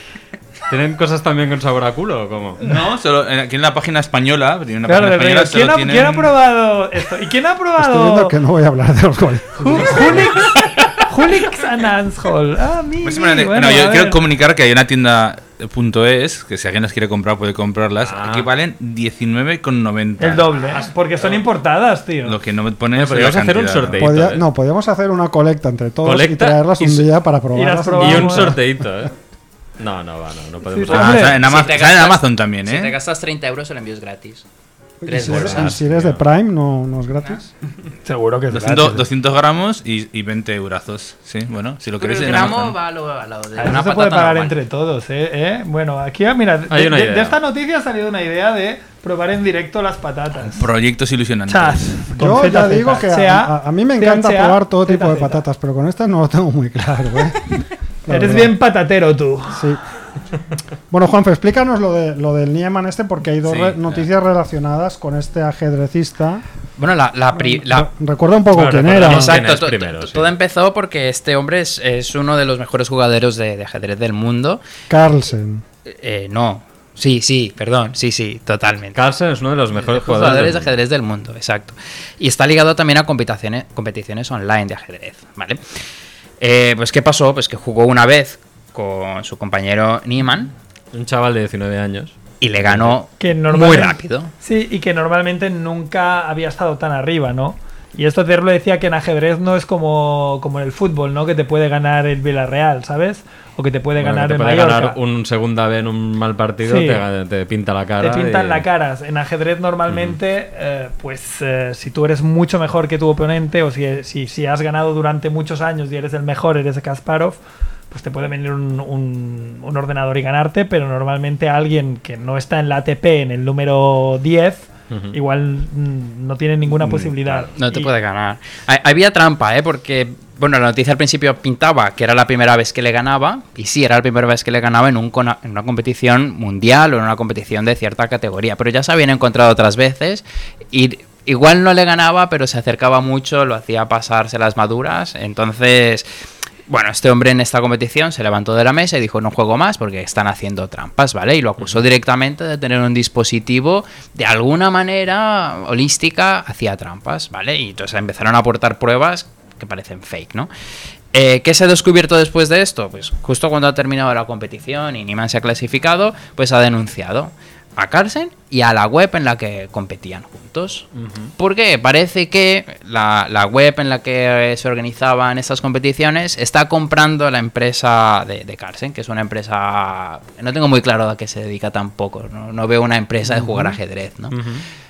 ¿Tienen cosas también con sabor a culo o cómo? No, solo en- aquí en la página española. tiene una Claro, página del española, rollo, solo ¿Quién ha, tienen- quién ha probado esto? ¿Y quién ha Estoy viendo probado que no voy a hablar de alcohol. Julix? Julix and Anshol. Ah, mi, Pues mi, simplemente- bueno, bueno, a yo quiero ver. comunicar que hay una tienda punto .es que si alguien las quiere comprar puede comprarlas. Ah. Aquí valen 19,90. El doble, porque son importadas, tío. Lo que no me pone es podríamos la hacer un cantidad, ¿no? sorteo. Podía- ¿eh? no, podríamos hacer una colecta entre todos Colecta y traerlas y un s- día para las probarlas. probamos. Y Vamos, un bueno. sorteito, ¿eh? No, no va, no, no podemos. Sí, Ah, Hombre, sale en, Ama- si te sale en gastas- Amazon también, Si te ¿eh? gastas 30 euros, el envío es gratis. Y Tres si eres- bolsas. y si eres de Prime, no, no es gratis. Seguro que es 200, gratis. 200 gramos y, y 20 eurazos. Sí, bueno, si lo Pero queréis el en gramo Amazon. va al al lado de Eso una se puede patata pagar normal. entre todos, ¿eh? ¿eh? Bueno, aquí, mira, de, Hay una de- idea. de esta noticia ha salido una idea de probar en directo las patatas. Proyectos ilusionantes. Chas. con Yo ya ZZ, digo que a, CA, a- a mí me encanta CHA, probar todo tipo de ZZ. patatas, pero con esta no lo tengo muy claro. ¿eh? La Eres verdad. bien patatero tú. Sí. Bueno, Juanfe, explícanos lo, de, lo del Nieman este, porque hay dos Sí, re- claro. noticias relacionadas con este ajedrecista. Bueno, la, la, pri- la- Re- Recuerda un poco Bueno, quién era. recordamos Exacto. quién es to- to- primero, to- sí. todo empezó porque este hombre es, es uno de los mejores jugadores de, de ajedrez del mundo. Carlsen. Eh, no, sí, sí, perdón, sí, sí, totalmente. Carlsen es uno de los mejores jugadores, jugadores. de del mundo. ajedrez del mundo, exacto. Y está ligado también a competiciones, competiciones online de ajedrez, ¿vale? Eh, pues ¿qué pasó? Pues que jugó una vez con su compañero Niemann Un chaval de 19 años. y le ganó Que muy normalmente- rápido. Sí, y que normalmente nunca había estado tan arriba, ¿no? Y esto Terlo decía que en ajedrez no es como, como en el fútbol, ¿no? Que te puede ganar el Villarreal, ¿sabes? O que te puede Bueno, ganar que el te puede Mallorca. ganar un segunda B en un mal partido, Sí. te, te pinta la cara. Te pintan y- la cara. En ajedrez normalmente, eh, pues eh, si tú eres mucho mejor que tu oponente o si, eh, si, si has ganado durante muchos años y eres el mejor, eres Kasparov, pues te puede venir un, un- un ordenador y ganarte, pero normalmente alguien que no está en la ATP, en el número 10, igual mm, no tiene ninguna posibilidad. No te Y- puede ganar. Ha- Había trampa, ¿eh? Porque, bueno, la noticia al principio pintaba que era la primera vez que le ganaba, y sí, era la primera vez que le ganaba en, un cona- en una competición mundial o en una competición de cierta categoría, pero ya se habían encontrado otras veces y igual no le ganaba, pero se acercaba mucho, lo hacía pasarse las maduras, entonces... Bueno, este hombre en esta competición se levantó de la mesa y dijo no juego más porque están haciendo trampas, ¿vale? Y lo acusó directamente de tener un dispositivo de alguna manera holística hacía trampas, ¿vale? Y entonces empezaron a aportar pruebas que parecen fake, ¿no? Eh, ¿Qué se ha descubierto después de esto? Pues justo cuando ha terminado la competición y Niman se ha clasificado, pues ha denunciado a Carlsen y a la web en la que competían juntos. Porque parece que la, la web en la que eh, se organizaban estas competiciones está comprando la empresa de, de Carlsen, que es una empresa... No tengo muy claro a qué se dedica tampoco, no, no veo una empresa de jugar ajedrez, ¿no?